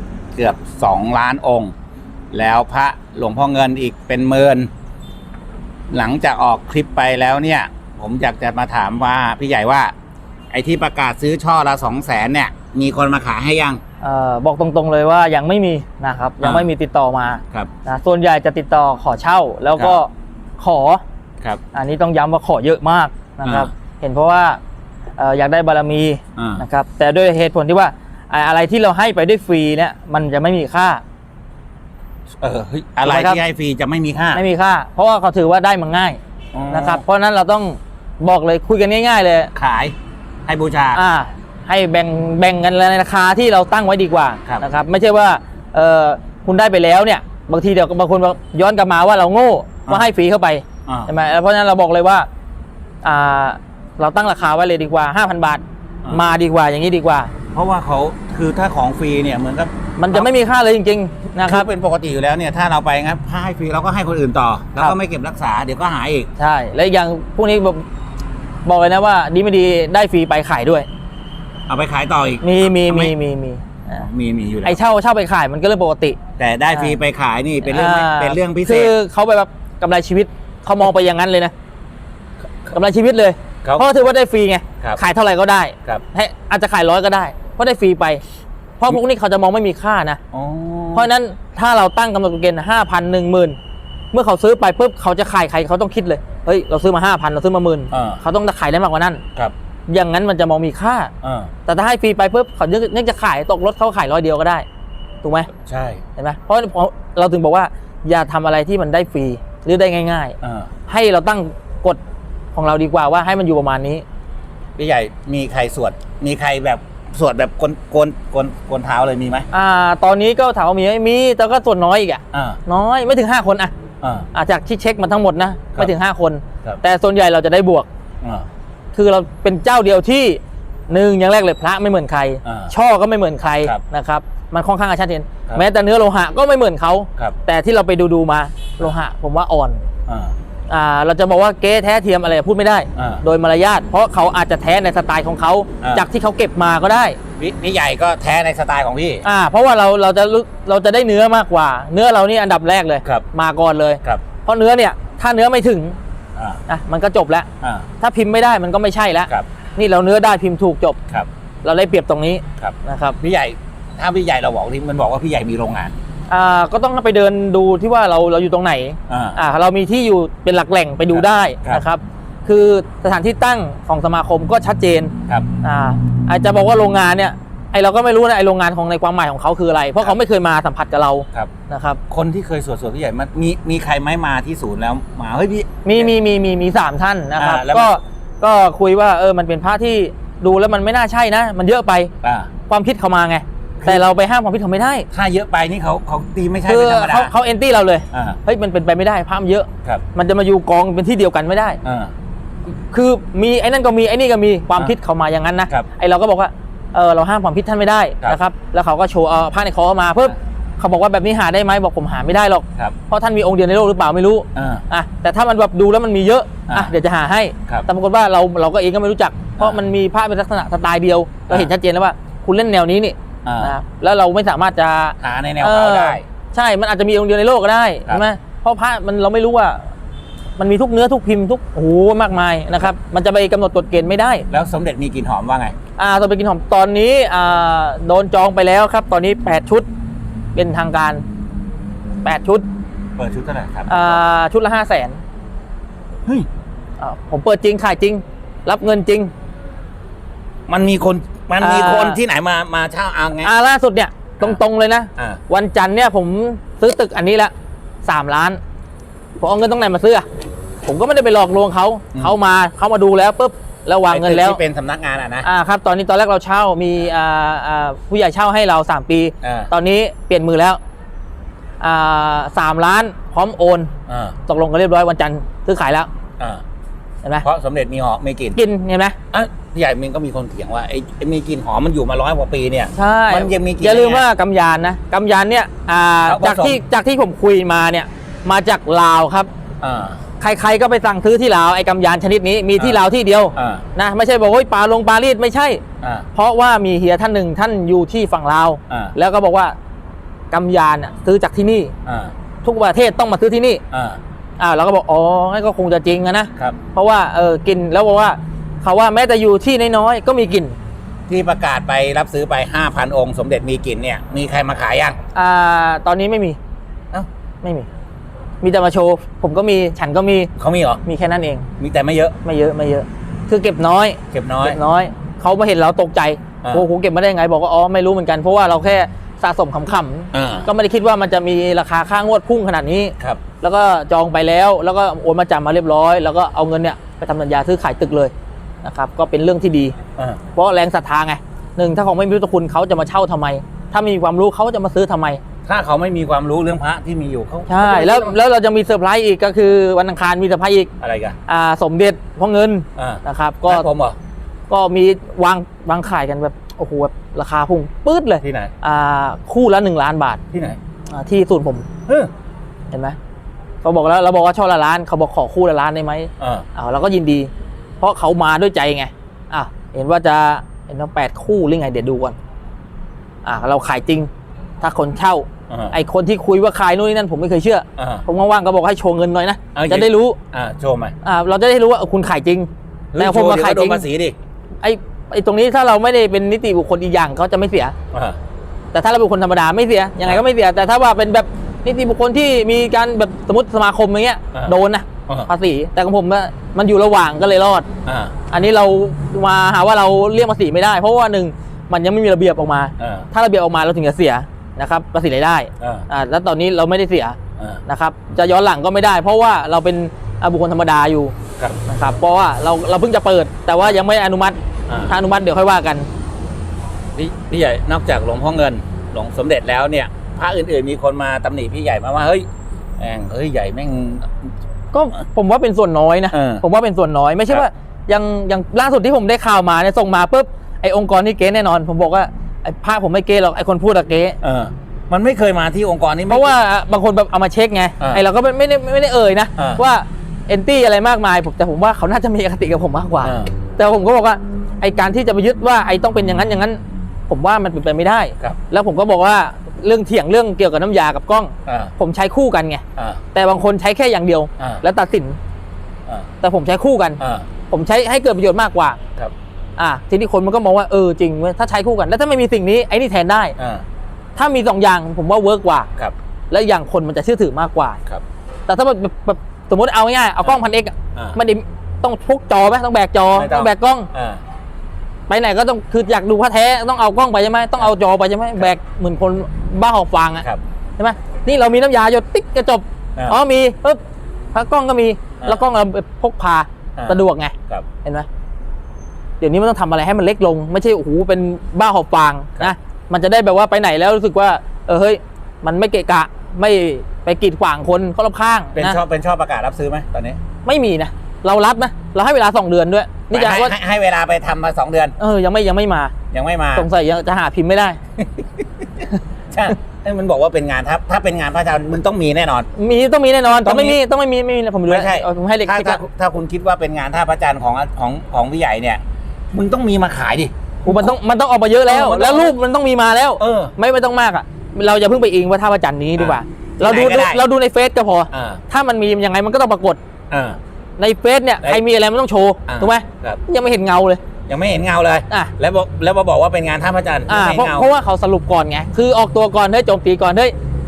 เกือบสองล้านองค์ แล้วพระหลวงพ่อเงินอีกเป็นหมื่นหลังจากออกคลิปไปแล้วเนี่ย ผมอยากจะมาถามว่าพี่ใหญ่ว่า ไอ้ที่ประกาศซื้อช่อละสองแสนเนี่ย มีคนมาขายให้ยัง เอ่อบอกตรงๆเลยว่ายังไม่มีนะครับ ยังอ่าไม่มีติดต่อมาครับ นะส่วนใหญ่จะติดต่อขอเช่าแล้วก็ขอ ครับ อันนี้ต้องย้ำว่าขอเยอะมากนะครับอ่เห็นเพราะว่าเอ่ออยากได้บารมีอ่านะครับแต่ด้วยเหตุผลที่ว่าอ่าอะไรที่เราให้ไปด้วยฟรีเนี่ยมันจะไม่มีค่า เออเฮ้ยอะไรถูกไหมครับที่ให้ฟรีจะไม่มีค่า ไม่มีค่า เพราะว่าเขาถือว่าได้มาง่ายอ๋อนะครับ เพราะฉะนั้นเราต้องบอกเลยคุยกันง่าย ๆ เลย ขายให้บูชาอ่า ให้แบ่งแบ่งกันในราคาที่เราตั้งไว้ดีกว่าครับนะครับ ไม่ใช่ว่าเออคุณได้ไปแล้วเนี่ย บางทีเดี๋ยวบางคนย้อนกลับมาว่าเราโง่ว่าให้ฟรีเข้าไปอ่าใช่ไหมเพราะฉะนั้นเราบอกเลยว่าอ่า เราตั้งราคาไว้เลยดีกว่า 5,000 บาท อ่าม มาดีกว่าอย่างนี้ดีกว่า เพราะว่าเขาคือถ้าของฟรีเนี่ยเหมือนกับมันจะไม่มีค่าเลยจริง ๆ นะคคืรัอบเป็นปกติอยู่แล้วเนี่ยถ้าเราไปงั้นถ้าให้ฟรีเราก็ให้คนอื่นต่อ แล้วครัก็บ ไม่เก็บรักษาเดี๋ยวก็หายอีก ใช่ และอีกอย่างพวกนี้บอกบอกเลยนะว่า ดีไม่ดีได้ฟรีไปขายด้วย เอาไปขายต่ออีกมีมีทำไมีมีมีอ่ามีมีอยู่แล้วไอเช่าเช่าไปขายมันก็เรื่องปกติ แต่ได้ฟรีไปขายนี่เป็นเรื่องไม่าเป็นเรื่องพิเศคืษอเขาไปแบบกำไรชีวิตเขามองไปอย่างนั้นเลยนะกำไรชีวิตเลย เขาเพราะถือว่าได้ฟรีไง ครับขายเท่าไหร่ก็ได้ครับ ให้อาจจะขายร้อยก็ได้ เพราะได้ฟรีไป เพราะพวกนี้เขาจะมองไม่มีค่านะ อ๋อเพราะฉะนั้นถ้าเราตั้งกำหนดเกณฑ์ห้าพันหนึ่งหมื่นเมื่อเขาซื้อไปปุ๊บเขาจะขายใครเขาต้องคิดเลย เฮ้ยเราซื้อมาห้าพันเราซื้อมาหมื่นอ่าเขาต้องขายได้มากกว่านั้น ครับอย่างนั้นมันจะมองมีค่า อ่าแต่ถ้าให้ฟรีไปปุ๊บเขานึกนึกจะขายตกรถเขาขายร้อยเดียวก็ได้ ถูกไหมใช่เห็นไหมเพราะเพราะเราถึงบอกว่าอย่าทำอะไรที่มันได้ฟรีหรือได้ง่าย อ่าๆ ให้เราตั้งกฎ ของเราดีกว่าว่าให้มันอยู่ประมาณนี้ พี่ใหญ่มีใครสวด มีใครแบบสวดแบบกลกลกลกลเท้าเลยมีไหมอ่า ตอนนี้ก็ถามว่ามีไหมมีแต่ก็ส่วนน้อยอีกอะอ่าน้อยไม่ถึง 5 คนอะอ่าอาจากที่เช็คมาทั้งหมดนะครับไม่ถึง 5 คนครับแต่ส่วนใหญ่เราจะได้บวกอ่าคือเราเป็นเจ้าเดียวที่หนึ่งอย่างแรกเลยพระไม่เหมือนใครอ่าช่อก็ไม่เหมือนใครครับนะครับ มันค่อนข้างจะชัดเจนครับแม้แต่เนื้อโลหะก็ไม่เหมือนเขาครับแต่ที่เราไปดูดูๆมาโลหะ ผมว่าอ่อนอ่าอ่า เราจะบอกว่าเก๊แท้เทียมอะไรพูดไม่ได้อ่าโดยมารยาทเพราะเขาอาจจะแท้ในสไตล์ของเขาอ่าจากที่เขาเก็บมาก็ได้พี่พี่ใหญ่ก็แท้ในสไตล์ของพี่อ่าเพราะว่าเราเราจะรู้เราจะได้เนื้อมากกว่า เนื้อเรานี่อันดับแรกเลยครับมาก่อนเลยครับเพราะเนื้อเนี่ยถ้าเนื้อไม่ถึงอ่าอะมันก็จบแล้วอ่าถ้าพิมพ์ไม่ได้มันก็ไม่ใช่แล้วครับนี่เราเนื้อได้พิมพ์ถูกจบครับ เราได้เปรียบตรงนี้ครับนะครับพี่ใหญ่ถ้าพี่ใหญ่เราบอกที่มันบอกว่าพี่ใหญ่มีโรงงาน อ่าก็ต้องไปเดินดูที่ว่าเราเราอยู่ตรงไหนอ่า อ่าเรามีที่อยู่เป็นหลักแหล่งไปดูได้ครับ นะครับ คือสถานที่ตั้งของสมาคมก็ชัดเจนครับ อ่าอาจจะบอกว่าโรงงานเนี่ยไอเราก็ไม่รู้นะไอโรงงานของในความหมายของเขาคืออะไร เพราะเขาไม่เคยมาสัมผัสกับเราครับ นะครับ คนที่เคยสวดสวดพี่ใหญ่มันมีมีใครไหมมาที่ศูนย์แล้วมาเฮ้ยพี่ มีมีมีมีมีสามท่านนะครับ อ่าแล้วก็ก็คุยว่าเออมันเป็นพระที่ดูแล้วมันไม่น่าใช่นะ มันเยอะไปอ่า ความคิดเขามาไงคือ แต่เราไปห้ามความคิดเขาไม่ได้ถ้าเยอะไปนี่เขาเขาตีไม่ใช่คือเป็นธรรมดา เขาเขาเอนตี้เราเลยอ่า เฮ้ยมันเป็นไปไม่ได้พระมันเยอะ ครับมันจะมาอยู่กองเป็นที่เดียวกันไม่ได้ อ่า คือมีไอ้นั่นก็มีไอ้นี่ก็มีความอ่าคิดเขามาอย่างนั้นนะครับไอ้เราก็บอกว่าเออเราห้ามความคิดท่านไม่ได้ครับนะครับ แล้วเขาก็โชว์เอาผ้าในคอเข้ามาปุ๊บเขาบอกว่าแบบนี้หาได้ไหมบอกผมหาไม่ได้หรอกครับเพราะท่านมีองค์เดียวในโลกหรือเปล่าไม่รู้อ่า อะแต่ถ้ามันแบบดูแล้วมันมีเยอะอะอะเดี๋ยวจะหาให้ ครับแต่ปรากฏว่าเราเราก็เองก็ไม่รู้จัก เพราะอะมันมีผ้าเป็นลักษณะสไตล์เดียวเราอะเห็นชัดเจนแล้วว่า คุณเล่นแนวนี้นี่อ่า นะครับแล้วเราไม่สามารถจะหาในแนวเขาได้ออใช่มันอาจจะมีองค์เดียวในโลกก็ได้ครับใช่ไหมเพราะพระมันเราไม่รู้ว่า มันมีทุกเนื้อทุกพิมพ์ทุกโอ้โหมากมายนะครับ มันจะไปกำหนดกฎเกณฑ์ไม่ได้ แล้วสมเด็จมีกลิ่นหอมว่าไง อ่าตัวไปกินหอมตอนนี้อ่าโดนจองไปแล้วครับ ตอนนี้ 8 ชุดเป็นทางการ 8 ชุด เปิดชุดเท่าไหร่ครับอ่าชุดละ5 0 0แสนเฮ้ยอ่าผมเปิดจริงขายจริง รับเงินจริง มันมีคน มันมีอ่าคนที่ไหนมามาเช่าเอาไง อ่าล่าสุดเนี่ยตรงๆเลยนะ อ่า วันจันทร์เนี่ยผมซื้อตึกอันนี้ละสามล้าน ผมเอาเงินตรงไหนมาซื้ออะผมก็ไม่ได้ไปหลอกลวงเขาเขามาเขามาดูแล้วปุ๊บแล้ววางเงินแล้วที่เป็นสำนักงานอะนะ อ่าครับ ตอนนี้ตอนแรกเราเช่ามีอ่าอ่าผู้ใหญ่เช่าให้เรา3ปี อ่า ตอนนี้เปลี่ยนมือแล้วอ่าสามล้านพร้อมโอนอ่าตกลงกันเรียบร้อยวันจันทร์ซื้อขายแล้วอ่า เห็นไหมเพราะสมเด็จมีหอมไม่กลิ่นกินเห็นไหมอะพี่ใหญ่มันก็มีคนเถียงว่าไอ้ไอ้มีกลิ่นหอมมันอยู่มาร้อยกว่าปีเนี่ยใช่มันยังมีกลิ่นอย่าลืมได้ไงว่ากำยานนะกำยานเนี่ยอ่าเขาผสม จากที่จากที่ผมคุยมาเนี่ยมาจากลาวครับ อ่า ใครๆก็ไปสั่งซื้อที่ลาวไอ้กำยานชนิดนี้มีที่อ่า ลาวที่เดียวอ่านะไม่ใช่บอกว่าปลาลงปลารีดไม่ใช่ อ่า เพราะว่ามีเฮียท่านหนึ่งท่านอยู่ที่ฝั่งลาวอ่า แล้วก็บอกว่ากำยานน่ะซื้อจากที่นี่ อ่าทุกประเทศต้องมาซื้อที่นี่ อ่า อ่าเราก็บอกอ๋องั้นก็คงจะจริงอะนะครับ เพราะว่าเออกินแล้วบอกว่าเขาว่าแม้แต่อยู่ที่น้อยๆก็มีกลิ่นที่ประกาศไปรับซื้อไป 5,000 องค์ สมเด็จมีกลิ่นเนี่ย มีใครมาขายยัง อ่าตอนนี้ไม่มีเอ้า ไม่มี มีแต่มาโชว์ผมก็มีฉันก็มีเขามีเหรอ มีแค่นั้นเอง มีแต่ไม่เยอะ ไม่เยอะไม่เยอะ คือเก็บน้อยเก็บน้อย เก็บน้อยเขามาเห็นเราตกใจอ่า โอ้โหเก็บมาได้ยังไงบอกว่าอ๋อไม่รู้เหมือนกันเพราะว่าเราแค่ สะสมขำอ่า ๆก็ไม่ได้คิดว่ามันจะมีราคาค่างวดพุ่งขนาดนี้ ครับ แล้วก็จองไปแล้วแล้วก็โอนมาจำมาเรียบร้อย แล้วก็เอาเงินเนี่ยไปทำสัญญาซื้อขายตึกเลยนะครับก็เป็นเรื่องที่ดี อ่า เพราะแรงศรัทธาไงหนึ่งถ้าของไม่มีพุทธคุณเขาจะมาเช่าทำไม ถ้าไม่มีความรู้เขาจะมาซื้อทำไม ถ้าเขาไม่มีความรู้เรื่องพระที่มีอยู่เขาใช่ แล้วแล้วเราจะมีเซอร์ไพรส์อีกก็คือวันอังคารมีเซอร์ไพรส์อีกอะไรกันอ่าสมเด็จพ่อเงินอ่านะครับ ก็ก็ผมเหรอก็มีวางวางขายกันแบบ โอ้โหแบบราคาพุ่งปื๊ดเลยที่ไหน อ่าคู่ละหนึ่งล้านบาทที่ไหนอ่าที่ศูนย์ผมเออเห็นไหมเขาบอกแล้วเราบอกว่าช่อละล้านเขาบอกขอคู่ละล้านได้ไหมอ่าอ้าวเราก็ยินดี เพราะเขามาด้วยใจไงอะเห็นว่าจะเห็นว่าแปดคู่หรือไงเดี๋ยวดูก่อนอ่าเราขายจริง ถ้าคนเช่าอ่าไอคนที่คุยว่าขายนู่นนี่นั่นผมไม่เคยเชื่ออ่าผมว่างๆก็บอกให้โชว์เงินหน่อยนะเอาจริงจะได้รู้อ่าโชว์ไหมอ่าเราจะได้รู้ว่าเออคุณขายจริงแต่ผมมาขายโดจรินงภาษีดิไอ ไอตรงนี้ถ้าเราไม่ได้เป็นนิติบุคคลอีกอย่างเขาจะไม่เสีย อ่าแต่ถ้าเราเป็นคนธรรมดาไม่เสียยังไงก็ไม่เสีย แต่ถ้าว่าเป็นแบบนิติบุคคลที่มีการแบบสมมติสมาคมอย่างเงี้ยอ่าโดนนะอ่า ภาษีแต่ของผมอะมันอยู่ระหว่างก็เลยรอด อ่าอันนี้เรามาหาว่าเราเรียกภาษีไม่ได้ เพราะว่าหนึ่งมันยังไม่มีระเบียบออกมา อ่าถ้าระเบียบออกมาเราถึงจะเสียนะครับภาษีรายได้อ่าอ่าแล้วตอนนี้เราไม่ได้เสียอ่านะครับ จะย้อนหลังก็ไม่ได้ เพราะว่าเราเป็นอ่าบุคคลธรรมดาอยู่ครับนะครับ เพราะว่าเราเราเพิ่งจะเปิด แต่ว่ายังไม่อนุมัติ อ่า ถ้าอนุมัติเดี๋ยวค่อยว่ากัน พี่พี่ใหญ่นอกจากหลวงพ่อเงิน หลวงสมเด็จแล้วเนี่ยพระอื่นๆมีคนมาตำหนิพี่ใหญ่มาว่าเฮ้ยแม่งเฮ้ยใหญ่แม่ง ก็ผมว่าเป็นส่วนน้อยนะ เออผมว่าเป็นส่วนน้อยไม่ใช่ครับ ว่ายังยังล่าสุดที่ผมได้ข่าวมาเนี่ยส่งมาปุ๊บไอองค์กรนี่เก๊แน่นอน ผมบอกว่าไอภาพผมไม่เก๊หรอกไอคนพูดอะเก๊เออ มันไม่เคยมาที่องค์กรนี้เพราะว่าบางคนแบบเอามาเช็คไงอ่าไอเราก็ไม่ไม่ได้ไม่ได้เอ่ยนะอ่า ว่าเอนตี้อะไรมากมายผมแต่ผมว่าเขาน่าจะมีอคติกับผมมากกว่าอ่าแต่ผมก็บอกว่า ไอการที่จะไปยึดว่าไอต้องเป็นอย่างนั้นอย่างนั้น ผมว่ามันเป็นไปไม่ได้ ครับแล้วผมก็บอกว่าเรื่องเถียงเรื่องเกี่ยวกับน้ำยากับกล้อง อ่าผมใช้คู่กันไงอ่าแต่บางคนใช้แค่อย่างเดียว อ่าแล้วตัดสินอ่าแต่ผมใช้คู่กัน อ่า ผมใช้ให้เกิดประโยชน์มากกว่าครับ อ่าทีนี้คนมันก็มองว่าเออจริงเว้ยถ้าใช้คู่กันแล้วถ้าไม่มีสิ่งนี้ไอ้นี่แทนได้ อ่าถ้ามีสองอย่างผมว่าเวิร์กกว่า ครับ และอย่างคนมันจะเชื่อถือมากกว่า ครับ แต่ถ้าแบบแบบแบบสมมติเอาง่ายๆเอากล้องพันเอกอ่า ไม่ได้ต้องพกจอไหมต้องแบกจอไม่ต้อง ต้องแบกกล้อง อ่า ไปไหนก็ต้องคืออยากดูพระแท้ต้องเอากล้องไปใช่ไหมต้องเอาจอไปใช่ไหมแบกเหมือนคนบ้าหอบฟางอะครับ ใช่ไหมนี่เรามีน้ำยาหยดติ๊กกระจบอ่าอ๋อมีปุ๊บพระกล้องก็มีอ่าแล้วกล้องเราพกพาอ่าสะดวกไงครับเห็นไหมเดี๋ยวนี้มันต้องทำอะไรให้มันเล็กลง ไม่ใช่โอ้โหเป็นบ้าหอบฟางครับนะมันจะได้แบบว่าไปไหนแล้วรู้สึกว่า เออเฮ้ย มันไม่เกะกะไม่ไปกีดขวางคนเขารอบข้างเป็นนะชอบเป็นชอบประกาศรับซื้อไหมตอนนี้ ไม่มีนะเรารับนะเราให้เวลาสองเดือนด้วย นี่จะให้ว่าให้ให้เวลาไปทำมาสองเดือน เออยังไม่ยังไม่มายังไม่มาสงสัยยังจะหาพิมพ์ไม่ได้ ใช่เอ้ยมันบอกว่าเป็นงานถ้าถ้าเป็นงานพระอาจารย์มันต้องมีแน่นอน มีต้องมีแน่นอนต้ต้อองงมีไม่มีต้องไม่มีไม่มีผมรู้ไม่ใช่ เอาผมให้เล็กถ้าสิบถ้าละถ้าคุณคิดว่าเป็นงานท่าพระจันทร์ของของของพี่ใหญ่เนี่ย มึงต้องมีมาขายดิโอ้มันต้องมันต้องออกมาเยอะแล้ว เออมันต้อง แล้วรูปมันต้องมีมาแล้ว เออ ไม่ไม่ต้องมากอะ เราอย่าเพิ่งไปอิงว่าท่าประจันทร์นี้ดีกว่า อ่าเราดูที่ไหนก็ได้ เราดูในเฟซก็พอ อ่าถ้ามันมียังไงมันก็ต้องปรากฏ อ่า ในเฟซเนี่ยได้ใครมีอะไรมันต้องโชว์อ่าถูกไหมครับยังไม่เห็นเงาเลย ยังไม่เห็นเงาเลยอะแล้วบอกแล้วมาบอกว่าเป็นงานท่าพระจันทร์อ่าไม่เพราะเงาเพราะว่าเขาสรุปก่อนไงคือออกตัวก่อนเฮ้ยโจมตีก่อนเฮ้ย